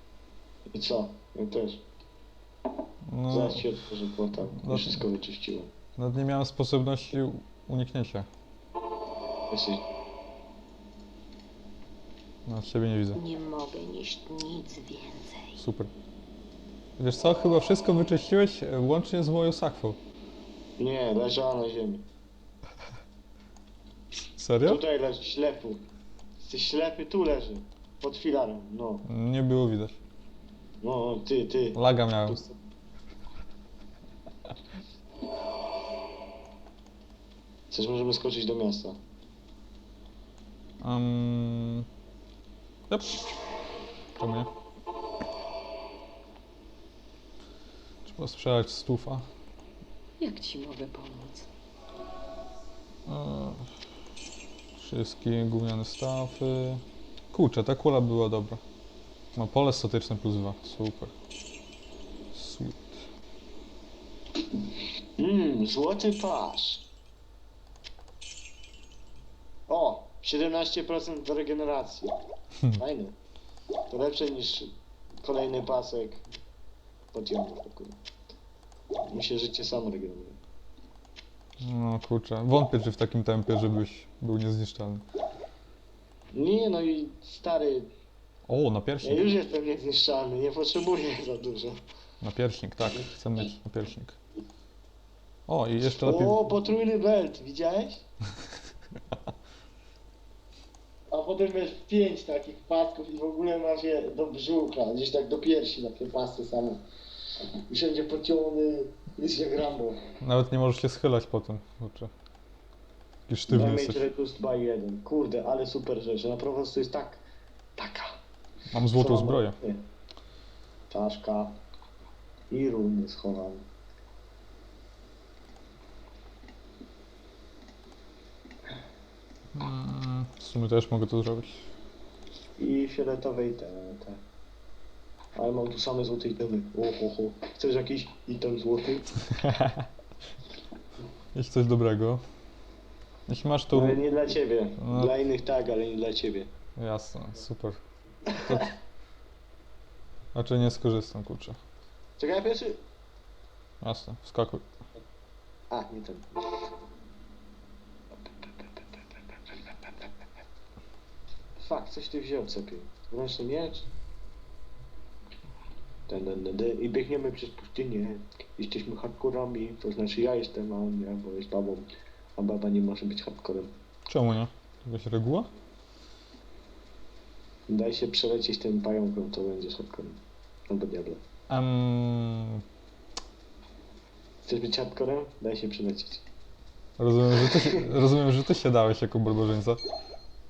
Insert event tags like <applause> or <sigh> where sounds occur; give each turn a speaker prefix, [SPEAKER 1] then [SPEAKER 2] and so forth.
[SPEAKER 1] I co? Ja też.
[SPEAKER 2] No,
[SPEAKER 1] Zaraz portal.
[SPEAKER 2] No.
[SPEAKER 1] I wszystko wyczyściłem.
[SPEAKER 2] nawet nie miałem sposobności uniknięcia.
[SPEAKER 1] Jesteś...
[SPEAKER 2] No, ciebie nie widzę.
[SPEAKER 3] Nie mogę nieść nic więcej.
[SPEAKER 2] Super. Wiesz co, chyba wszystko wyczyściłeś, e, łącznie z moją sakwą.
[SPEAKER 1] Nie, leżała na ziemi. <laughs>
[SPEAKER 2] Serio?
[SPEAKER 1] Tutaj leży, ślepu. Jesteś ślepy, tu leży. Pod filarem, no.
[SPEAKER 2] Nie było widać.
[SPEAKER 1] No, ty, ty.
[SPEAKER 2] Laga miałem. <laughs>
[SPEAKER 1] Chcesz, możemy skoczyć do miasta.
[SPEAKER 2] Um... Yep. Czemu nie? Trzeba sprzedać stufa.
[SPEAKER 3] Jak ci mogę pomóc?
[SPEAKER 2] E, Wszystkie gówniane stafy. Kurczę, ta kula była dobra. Ma pole statyczne plus dwa. Super. Sweet.
[SPEAKER 1] Mmm, złoty pas. O, 17% do regeneracji. Fajne. To lepsze niż kolejny pasek potiągów. Mi się życie samo regeneruje.
[SPEAKER 2] No kurczę, wątpię, czy w takim tempie, żebyś był niezniszczalny.
[SPEAKER 1] Nie, no i stary,
[SPEAKER 2] O, na
[SPEAKER 1] ja
[SPEAKER 2] pierśnik.
[SPEAKER 1] już jestem niezniszczalny, nie potrzebuję za dużo.
[SPEAKER 2] Na pierśnik, tak. Chcę mieć na pierśnik. O, i jeszcze lepiej...
[SPEAKER 1] O, potrójny belt, widziałeś? <laughs> A potem masz pięć takich pasków i w ogóle masz je do brzucha, gdzieś tak do piersi, takie pasy same. I wszędzie pociągny, jest jak Rambo.
[SPEAKER 2] Nawet nie możesz się schylać potem. Kurczę. Taki sztywny
[SPEAKER 1] Damage
[SPEAKER 2] jesteś.
[SPEAKER 1] reduced by jeden. Kurde, ale super rzecz, na po prostu jest tak, taka.
[SPEAKER 2] Mam złotą zbroję.
[SPEAKER 1] Nie. Czaszka i runy schowane.
[SPEAKER 2] Mm, W sumie też mogę to zrobić.
[SPEAKER 1] I fioletowej te, te. Ale mam tu same złote itemy. Oho, Chcesz jakiś item złoty? <laughs>
[SPEAKER 2] Jeśli coś dobrego. Jeśli masz to...
[SPEAKER 1] Ale nie dla ciebie.
[SPEAKER 2] No.
[SPEAKER 1] Dla innych tak, ale nie dla ciebie.
[SPEAKER 2] Jasne, super. To... <laughs> Raczej nie skorzystam, kurczę.
[SPEAKER 1] Czekaj, pierwszy.
[SPEAKER 2] Jasne, wskakuj.
[SPEAKER 1] A, nie ten. Fak, coś ty wziął cepie. Ręczny miecz. Ten, ten, ten, ten. I biegniemy przez pustynię. Jesteśmy hardkorami, to znaczy ja jestem, a on nie, bo jest babą. A baba nie może być hardcorem.
[SPEAKER 2] Czemu nie? Jakaś reguła?
[SPEAKER 1] Daj się przelecieć tym pająkom, to będziesz hardcorem. Albo diablo.
[SPEAKER 2] Um,
[SPEAKER 1] Chcesz być hardcorem? Daj się przelecieć.
[SPEAKER 2] rozumiem, że ty, rozumiem, że ty się dałeś jako barbarzyńca.